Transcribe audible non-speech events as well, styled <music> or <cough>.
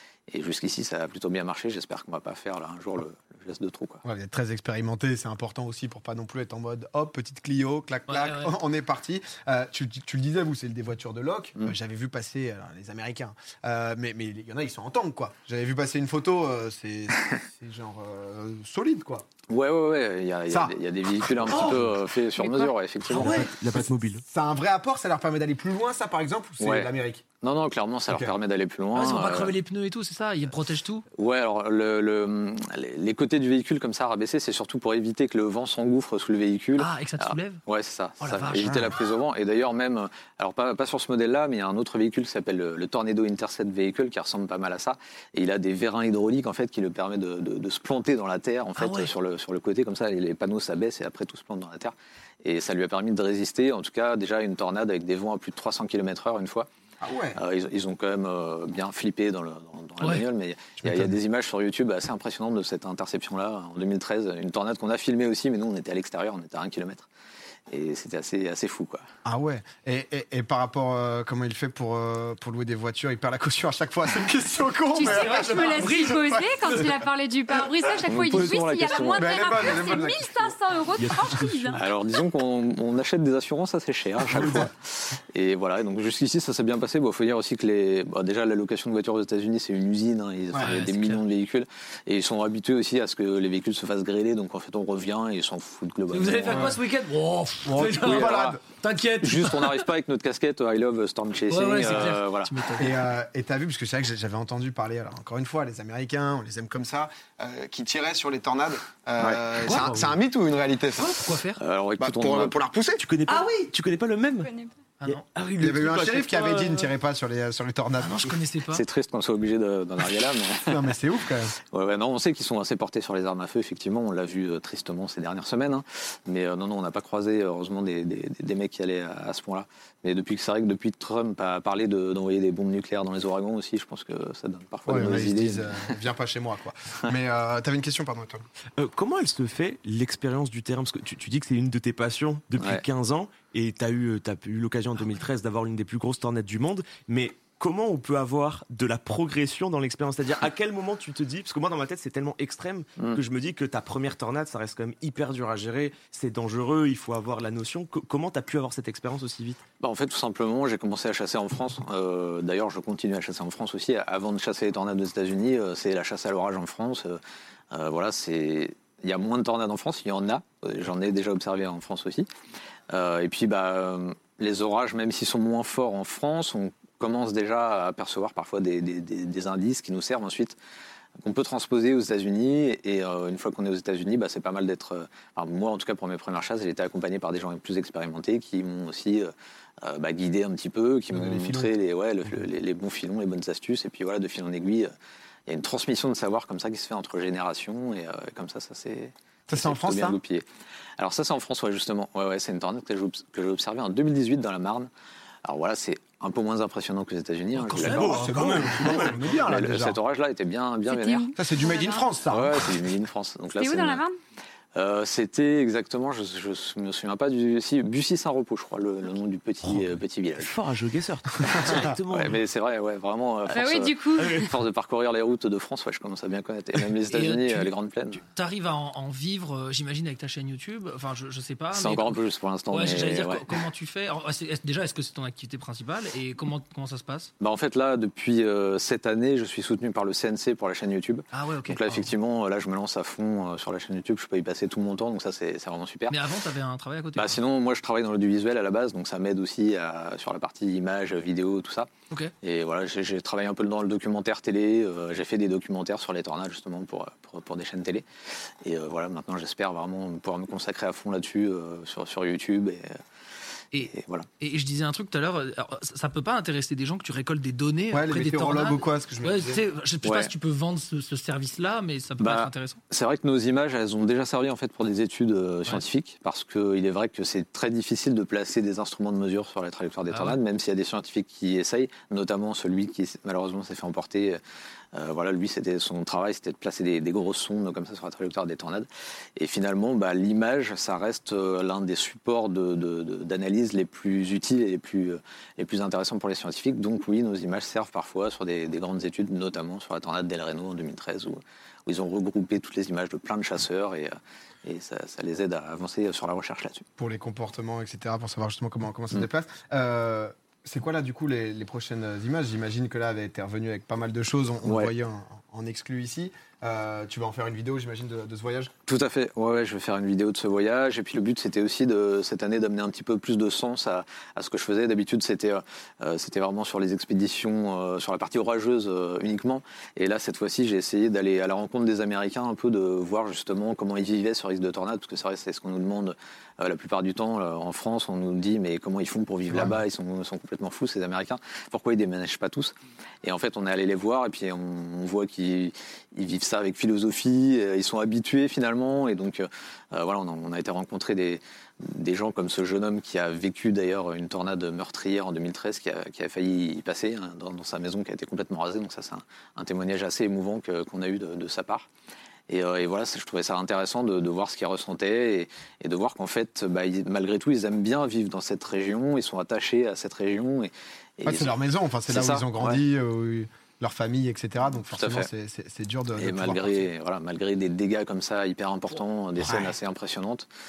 Et jusqu'ici, ça a plutôt bien marché. J'espère qu'on va pas faire là, un jour le, de trop. Quoi. Ouais, vous êtes très expérimenté, c'est important aussi pour pas non plus être en mode hop, petite Clio, clac, clac, Ouais, ouais. <laughs> on est parti. Euh, tu, tu le disais, vous, c'est des voitures de loc. Mm. Euh, J'avais vu passer alors, les Américains, Euh, mais mais il y en a, ils sont en tank, quoi. J'avais vu passer une photo, euh, c'est <laughs> c'est genre euh, solide, quoi. Ouais, ouais, ouais. Il y a, il y a des- il y a des véhicules un petit Oh peu euh, faits sur mesure, ouais, effectivement. Ah ouais La patte mobile. Ça a un vrai apport, ça leur permet d'aller plus loin, ça, par exemple, ou c'est Ouais. l'Amérique? Non, non, clairement, ça leur permet d'aller plus loin. Ah, ils vont pas euh, crever les pneus et tout, c'est ça? Ils protègent tout? Ouais, alors le, le- les- les du véhicule comme ça rabaissés, c'est surtout pour éviter que le vent s'engouffre sous le véhicule. Ah, et que ça te soulève? Ouais, c'est ça. Oh la ça vache. éviter la prise au vent. Et d'ailleurs, même, alors pas, pas sur ce modèle-là, mais il y a un autre véhicule qui s'appelle le, le Tornado Intercept Vehicle qui ressemble pas mal à ça. Et il a des vérins hydrauliques en fait qui le permet de, de- de se planter dans la terre en fait Ah ouais. sur le sur le côté comme ça. Et les panneaux s'abaissent et après tout se plante dans la terre. Et ça lui a permis de résister, en tout cas déjà à une tornade avec des vents à plus de 300 km/h une fois. Ah ouais Euh, ils, ils ont quand même euh, bien flippé dans, le, dans, dans la Ouais. bagnole, mais il y, a- il y a des images sur YouTube assez impressionnantes de cette interception-là en 2013. Une tornade qu'on a filmée aussi, mais nous on était à l'extérieur, on était à un kilomètre. Et c'était assez, assez fou, quoi. Ah ouais. Et, et, et par rapport euh, comment il fait pour, euh, pour louer des voitures, il perd la caution à chaque fois. C'est une question con, Tu mais sais quoi, je me laisse pare-brise. poser quand il a parlé du pare-brise. À chaque On fois, il dit oui, s'il y a la moindre erreur, c'est bonne, la 1500 euros de franchise. Alors disons qu'on on achète des assurances assez chères à chaque fois. Et voilà, et donc jusqu'ici ça s'est bien passé. Il faut dire aussi que les, bon, déjà la location de voitures aux États-Unis c'est une usine, hein, ils ont Ouais, des millions de véhicules et ils sont habitués aussi à ce que les véhicules se fassent grêler. Donc en fait on revient et ils s'en foutent globalement. Vous allez faire quoi ce week-end? Oh, Bon, oui, voilà. T'inquiète Juste on n'arrive pas avec notre casquette I love Storm Chasing. Ouais, ouais, c'est euh, voilà. Et euh, et t'as vu, parce que c'est vrai que j'avais entendu parler, alors encore une fois, les Américains, on les aime comme ça, euh, qui tiraient sur les tornades. Euh, c'est un- mythe ou une réalité ça Ouais, Pourquoi faire Alors Bah, écoute, pour la repousser. Tu connais pas Ah oui Tu connais pas le même Ah non. Ah oui, Il y avait eu un shérif qui avait dit ne euh, tirez pas sur les, sur les tornades. Ah non, je connaissais pas. c'est triste qu'on soit obligé de- d'en arriver là, mais. <laughs> Non, mais c'est ouf quand même. Ouais, ouais, non, on sait qu'ils sont assez portés sur les armes à feu, effectivement. On l'a vu euh, tristement ces dernières semaines. hein. Mais euh, non, non, on n'a pas croisé, heureusement, des, des- des mecs qui allaient à, à ce point-là. Mais depuis que c'est vrai que depuis Trump a parlé de- d'envoyer des bombes nucléaires dans les ouragans aussi, je pense que ça donne parfois Ouais, des mauvaises idées. disent, euh, viens pas chez moi, quoi. <laughs> Mais euh, t'avais une question, pardon, toi. Euh, comment elle se fait l'expérience du terrain? Parce que tu, tu dis que c'est une de tes passions depuis Ouais. 15 ans et tu as eu, t'as eu l'occasion en 2013 d'avoir l'une des plus grosses tornades du monde. Mais comment on peut avoir de la progression dans l'expérience? C'est-à-dire à quel moment tu te dis Parce que moi dans ma tête c'est tellement extrême Mm. que je me dis que ta première tornade ça reste quand même hyper dur à gérer, c'est dangereux, il faut avoir la notion. Co- comment tu as pu avoir cette expérience aussi vite? Bah, en fait, tout simplement, j'ai commencé à chasser en France. Euh, D'ailleurs, je continue à chasser en France aussi. Avant de chasser les tornades aux États-Unis, euh, c'est la chasse à l'orage en France. Euh, euh, voilà, c'est. Il y a moins de tornades en France, il y en a. Euh, J'en ai déjà observé en France aussi. Euh, et puis, bah, euh, les orages, même s'ils sont moins forts en France, on commence déjà à apercevoir parfois des, des- des- des indices qui nous servent ensuite qu'on peut transposer aux États-Unis. Et euh, une fois qu'on est aux États-Unis, bah, c'est pas mal d'être. euh, enfin, moi, en tout cas, pour mes premières chasses, j'ai été accompagné par des gens plus expérimentés qui m'ont aussi euh, bah, guidé un petit peu, qui m'ont filons. montré les, ouais, le- le- les, les bons filons, les bonnes astuces. Et puis voilà, de fil en aiguille, il y a une transmission de savoir comme ça qui se fait entre générations. Et comme ça, ça c'est. Ça, c'est en France, bien ça goupillé. Alors ça, c'est en France, ouais, justement. Ouais, ouais, c'est une tornade que j'ai obs- que j'ai observée en 2018 dans la Marne. Alors voilà, c'est un peu moins impressionnant que les États-Unis. hein, Quand même. d'accord. c'est quand même, quand même, on est bien, là, Mais le- déjà. cet orage-là était bien, bien vénère. Ça, c'est du Made in France, ça. Ouais, c'est du Made in France. Donc là, où c'est dans la Marne? Euh, C'était exactement, je, je me souviens pas du. Si, Bussy-Saint-Repos, je crois, le, le nom du petit, euh, petit village. Fort à GeoGuessr. Directement. <laughs> Ouais, mais c'est vrai, ouais, vraiment. euh, Bah force, oui, du coup. <laughs> force de parcourir les routes de France, ouais, je commence à bien connaître. Et même les États-Unis, tu- les grandes plaines. Tu arrives à en, en vivre, j'imagine, avec ta chaîne YouTube? Enfin, je, je sais pas. C'est encore un peu juste pour l'instant. Ouais, mais j'allais dire ouais. co- comment tu fais? Alors, déjà, est-ce que c'est ton activité principale? Et comment comment ça se passe? Bah, en fait, là, depuis euh, cette année, je suis soutenu par le CNC pour la chaîne YouTube. Ah ouais, ok. Donc là, effectivement, là, je me lance à fond euh, sur la chaîne YouTube. Je peux y passer tout mon temps, donc ça, c'est vraiment super. Mais avant, tu avais un travail à côté. Bah, sinon, moi, je travaille dans l'audiovisuel à la base, donc ça m'aide aussi à- sur la partie image, vidéo, tout ça. Et voilà, j'ai j'ai travaillé un peu dans le documentaire télé. euh, j'ai fait des documentaires sur les tornades justement pour, pour, pour des chaînes télé. Et euh, voilà, maintenant, j'espère vraiment pouvoir me consacrer à fond là-dessus euh, sur, sur YouTube. Et, Et, et voilà. et je disais un truc tout à l'heure. euh, ça, peut pas intéresser des gens que tu récoltes des données Ouais, les des tornades. ou quoi, ce que je me Ouais, disais. je sais pas si tu peux vendre ce, ce service-là, mais ça peut Bah, pas être intéressant. C'est vrai que nos images, elles ont déjà servi en fait pour des études euh, scientifiques, parce qu'il est vrai que c'est très difficile de placer des instruments de mesure sur la trajectoire des Ah tornades, même s'il y a des scientifiques qui essayent, notamment celui qui malheureusement s'est fait emporter. Euh, voilà, lui, c'était son travail, c'était de placer des, des grosses sondes comme ça sur la trajectoire des tornades. Et finalement, bah, l'image, ça reste euh, l'un des supports de- de- de- d'analyse les plus utiles et les plus, euh, les plus intéressantes pour les scientifiques. Donc oui, nos images servent parfois sur des, des grandes études, notamment sur la tornade d'El Reno en 2013, où, où ils ont regroupé toutes les images de plein de chasseurs et, et ça, ça les aide à avancer sur la recherche là-dessus. Pour les comportements, etc., pour savoir justement comment, comment ça se Mm. déplace. Euh, c'est quoi là du coup les, les prochaines images? J'imagine que là, elle été revenu avec pas mal de choses. On, on Ouais. le voyait en, en exclu ici. Euh, tu vas en faire une vidéo, j'imagine, de, ce voyage? Tout à fait. Ouais, je vais faire une vidéo de ce voyage. Et puis le but, c'était aussi de cette année d'amener un petit peu plus de sens à, ce que je faisais. D'habitude, c'était euh, c'était vraiment sur les expéditions, euh, sur la partie orageuse euh, uniquement. Et là, cette fois-ci, j'ai essayé d'aller à la rencontre des Américains, un peu de voir justement comment ils vivaient ce risque de tornade, parce que c'est vrai, c'est ce qu'on nous demande euh, la plupart du temps. En France, on nous dit mais comment ils font pour vivre là-bas? Ils sont, complètement fous, ces Américains. Pourquoi ils déménagent pas tous? Et en fait, on est allé les voir et puis on, voit qu'ils ils vivent ça avec philosophie, euh, ils sont habitués finalement, et donc euh, euh, voilà, on a, on a été rencontrer des, des gens comme ce jeune homme qui a vécu d'ailleurs une tornade meurtrière en 2013, qui a, qui a failli y passer hein, dans, dans sa maison qui a été complètement rasée, donc ça c'est un, un témoignage assez émouvant qu'on a eu de, de sa part. Et, euh, et voilà, je trouvais ça intéressant de, de voir ce qu'ils ressentaient et, et de voir qu'en fait, bah, ils- malgré tout, ils aiment bien vivre dans cette région, ils sont attachés à cette région. Et, et Ah, C'est leur maison, enfin, c'est là où ça, ils ont grandi, où- leur famille, etc. Donc forcément, c'est- dur de. Et malgré, voilà, malgré des dégâts comme ça hyper importants, des scènes assez impressionnantes,